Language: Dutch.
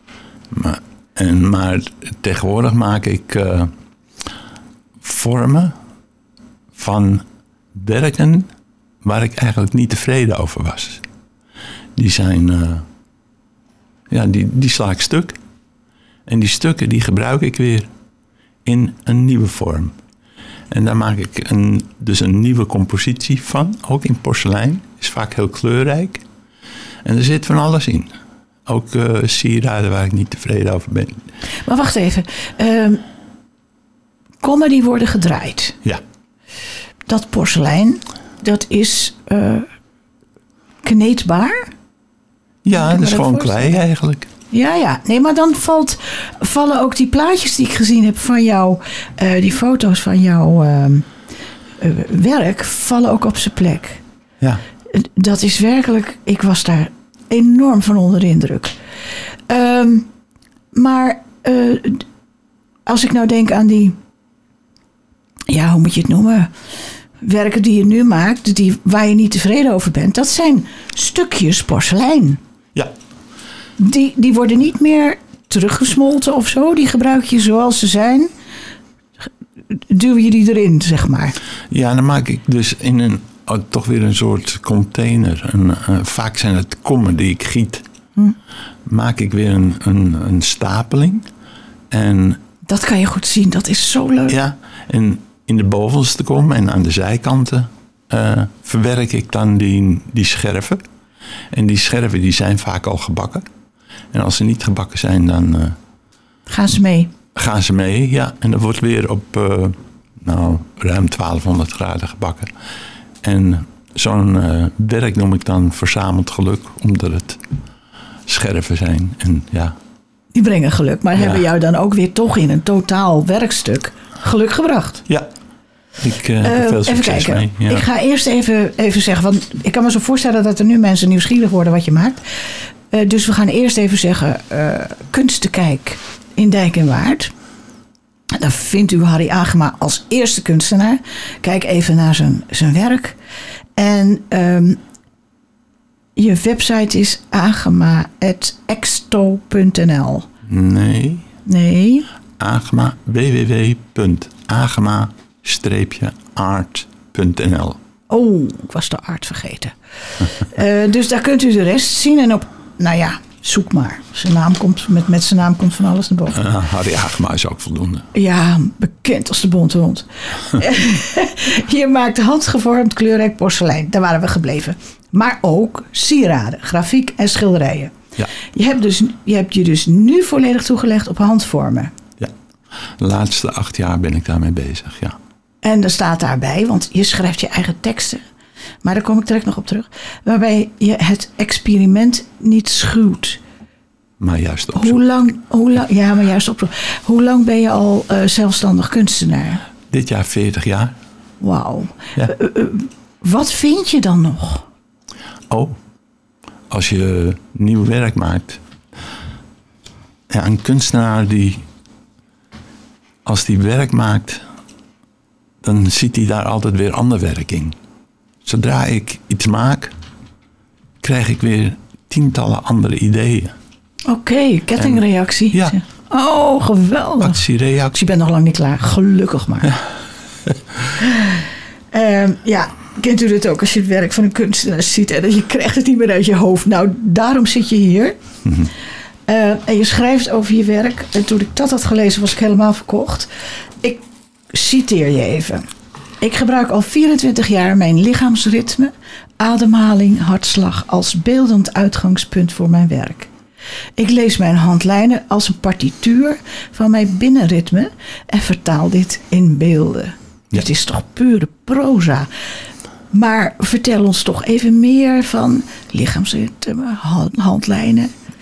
Maar, en, maar tegenwoordig maak ik uh, vormen van werken waar ik eigenlijk niet tevreden over was. Die zijn, uh, ja, die, die sla ik stuk. En die stukken die gebruik ik weer in een nieuwe vorm. En daar maak ik een, dus een nieuwe compositie van, ook in porselein. Is vaak heel kleurrijk. En er zit van alles in. Ook uh, sieraden waar ik niet tevreden over ben. Maar wacht even. Uh, kommen die worden gedraaid. Ja. Dat porselein, dat is uh, kneedbaar? Ja, dat is gewoon klei eigenlijk. Ja, ja. Nee, maar dan valt, vallen ook die plaatjes die ik gezien heb van jou, uh, die foto's van jouw uh, uh, werk, vallen ook op zijn plek. Ja. Dat is werkelijk, ik was daar enorm van onder de indruk. Um, maar als ik nou denk aan die, ja, hoe moet je het noemen? Werken die je nu maakt, die, waar je niet tevreden over bent, dat zijn stukjes porselein. Ja, die, die worden niet meer teruggesmolten of zo. Die gebruik je zoals ze zijn. Duw je die erin, zeg maar. Ja, dan maak ik dus in een, oh, toch weer een soort container. En, uh, vaak zijn het kommen die ik giet. Hm. maak ik weer een, een, een stapeling. En Dat kan je goed zien. Dat is zo leuk. Ja, en in de bovenste kom en aan de zijkanten eh, verwerk ik dan die, die scherven. En die scherven die zijn vaak al gebakken. En als ze niet gebakken zijn, dan eh, Gaan ze mee. gaan ze mee. Ja, en dat wordt weer op eh, nou, ruim 1200 graden gebakken. En zo'n eh, werk noem ik dan verzameld geluk, omdat het scherven zijn. En ja, Die brengen geluk. Maar Ja. hebben jou dan ook weer toch in een totaal werkstuk geluk gebracht. ja. ik Eh, heb veel even succes kijken. mee. Ja. Ik ga eerst even, even zeggen, want ik kan me zo voorstellen dat er nu mensen nieuwsgierig worden wat je maakt. Eh, dus we gaan eerst even zeggen, eh Kunstekijk in Dijk en Waard. Dan vindt u Harry Agema als eerste kunstenaar. Kijk even naar zijn, zijn werk. En ehm, je website is agema.exto.nl. Nee. Nee, Agema, www.agema-aart.nl. Oh, ik was de aard vergeten. Eh, dus daar kunt u de rest zien. En op, nou ja, zoek maar. Zijn naam komt, met, met zijn naam komt van alles naar boven. Uh, Harry Agema is ook voldoende. Ja, bekend als de bonte hond. Je maakt handgevormd kleurrijk porselein. Daar waren we gebleven. Maar ook sieraden, grafiek en schilderijen. Ja, Je hebt, dus, je hebt je dus nu volledig toegelegd op handvormen. ja. De laatste acht jaar ben ik daarmee bezig, ja. En er staat daarbij, want je schrijft je eigen teksten. Maar daar kom ik direct nog op terug. Waarbij je het experiment niet schuwt. Maar juist ook Hoe lang, hoe lang, ja, maar juist op. Hoe lang ben je al eh, zelfstandig kunstenaar? Dit jaar 40 jaar. Wauw. Ja. Eh, eh, wat vind je dan nog? Oh, als je nieuw werk maakt. Ja, een kunstenaar die, als die werk maakt, dan ziet hij daar altijd weer ander werk in. Zodra ik iets maak, krijg ik weer tientallen andere ideeën. Oké, kettingreactie. Ja. Oh, geweldig. Dus Actiereactie. je bent nog lang niet klaar. Gelukkig maar. Ehm, ja, kent u dit ook als je het werk van een kunstenaar ziet en je krijgt het niet meer uit je hoofd? Nou, daarom zit je hier. Eh, en je schrijft over je werk. En toen ik dat had gelezen, was ik helemaal verkocht. Ik citeer je even. Ik gebruik al 24 jaar mijn lichaamsritme, ademhaling, hartslag als beeldend uitgangspunt voor mijn werk. Ik lees mijn handlijnen als een partituur van mijn binnenritme en vertaal dit in beelden. Ja. Het is toch pure proza. Maar vertel ons toch even meer van lichaamsritme, hand- handlijnen.